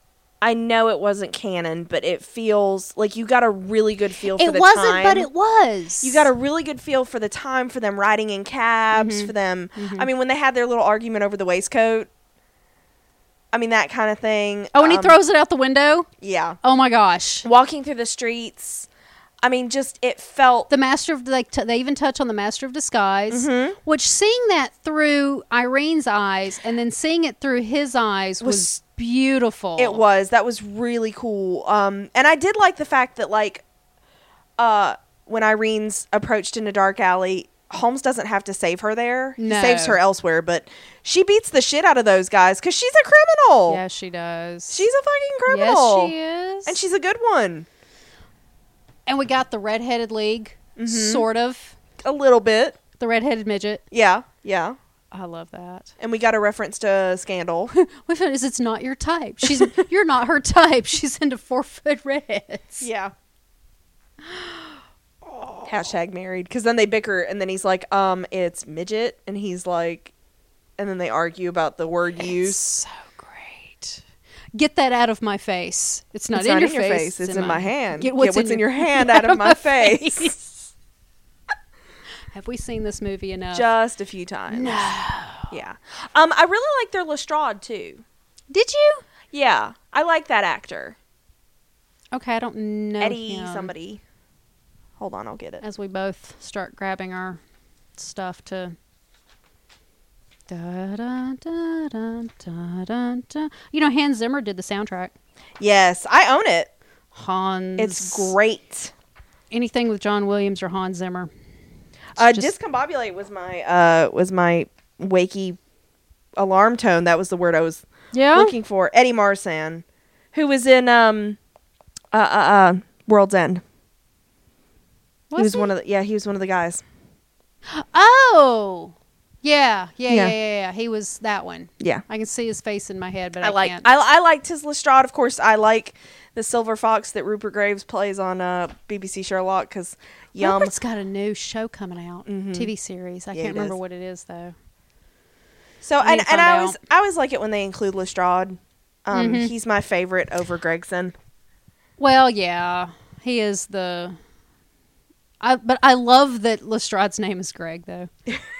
I know it wasn't canon, but it feels like you got a really good feel for it the wasn't, time. but it was. you got a really good feel for the time for them riding in cabs Mm-hmm. for them. I mean, when they had their little argument over the waistcoat. I mean that kind of thing. Oh, and he Um, throws it out the window. Yeah, Oh my gosh. walking through the streets. I mean, just it felt The master of like t- they even touch on the master of disguise, Mhm. which seeing that through Irene's eyes and then seeing it through his eyes was, Was- beautiful. It was. That was really cool. Um, and I did like the fact that like, uh, when Irene's approached in a dark alley, Holmes doesn't have to save her there. No. He saves her elsewhere, but she beats the shit out of those guys because she's a criminal. Yeah, she does. She's a fucking yes, criminal, she is. and she's a good one, and we got the redheaded league, Mm-hmm. sort of a little bit. the redheaded midget. Yeah, yeah. I love that. And we got a reference to Scandal. What if it is? It's not your type. She's you're not her type. She's into four foot redheads. yeah. Hashtag married. Because then they bicker, and then he's like, um, it's midget. And he's like, and then they argue about the word It's use. so great. Get that out of my face. It's not, It's in, not your in your face. face, it's in my hand. Get what's, in, your hand out of my face. Have we seen this movie enough? Just a few times. Yeah. Um, I really like their Lestrade, too. Did you? Yeah. I like that actor. Okay, I don't know. Eddie him. somebody. Hold on, I'll get it. As we both start grabbing our stuff to. Da, da, da, da, da, da, da. You know, Hans Zimmer did the soundtrack. Yes, I own it. Hans. It's great. Anything with John Williams or Hans Zimmer. Uh, just- discombobulate was my uh was my wakey alarm tone. That was the word I was Yeah. looking for. Eddie Marsan, who was in um uh uh, uh World's End. he was he? one of the yeah he was one of the guys. Oh, yeah, yeah, yeah, Yeah. yeah, yeah. He was that one. Yeah, I can see his face in my head, but I, I like can't. I, I liked his Lestrade. Of course, I like the Silver Fox that Rupert Graves plays on uh BBC Sherlock because yum. Mm-hmm. Rupert's got a new show coming out, TV series. I Yeah, can't he remember does. what it is though. So I need and to and find I out. always I always like it when they include Lestrade. Um, Mhm. he's my favorite over Gregson. Well, yeah, he is the. I but I love that Lestrade's name is Greg though.